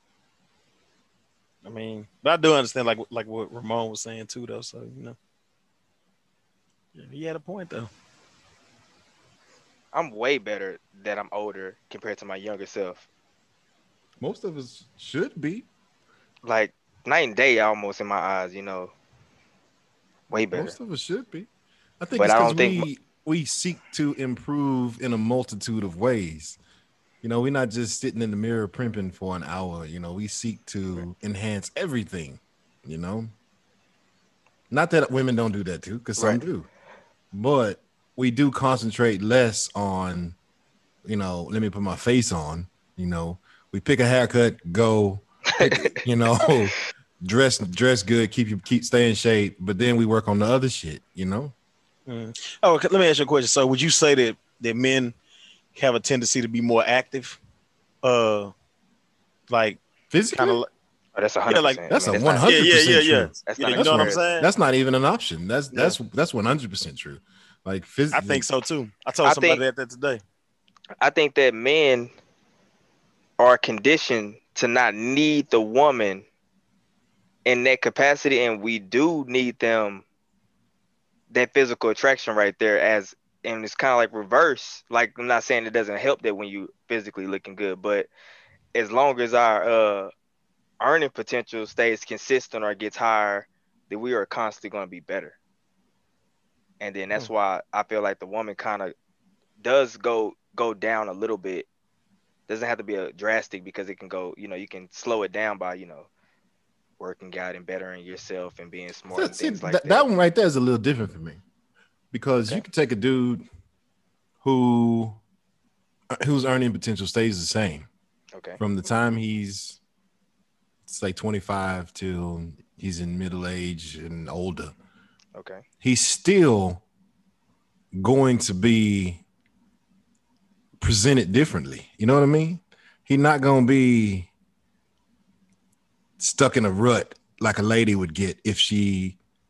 I mean, but I do understand like like what Ramon was saying too, though. So you know, yeah, he had a point though. i'm way better that i'm older compared to my younger self most of us should be like night and day almost in my eyes you know way better Most of us should be. I think But it's I because don't think- we we seek to improve in a multitude of ways. You know, we're not just sitting in the mirror primping for an hour. You know, we seek to enhance everything. You know, not that women don't do that too, because some Right. do, but we do concentrate less on. You know, let me put my face on. You know, we pick a haircut, go. pick- you know, dress dress good, keep you keep stay in shape, but then we work on the other shit. You know. Mm. Oh, okay, let me ask you a question. So, would you say that that men have a tendency to be more active, uh, like physically? Kind of, oh, that's a yeah, like that's a one hundred Yeah, yeah, percent yeah, yeah. true. yeah you know what I'm saying? That's not even an option. That's that's that's one hundred percent true. Like physically, I think so too. I told I somebody think- that, that today. I think that men are conditioned to not need the woman in that capacity, and we do need them that physical attraction right there. As and it's kind of like reverse. Like I'm not saying it doesn't help that when you physically looking good, but as long as our uh, earning potential stays consistent or gets higher, then we are constantly going to be better. And then Hmm. that's why I feel like the woman kind of does go go down a little bit doesn't have to be a drastic because it can go you know you can slow it down by you know working out and bettering yourself and being smart and See, things like that, that, that one right there is a little different for me because you can take a dude who whose earning potential stays the same okay from the time he's it's like 25 till he's in middle age and older okay he's still going to be presented differently. You know what I mean? He's not going to be stuck in a rut like a lady would get if she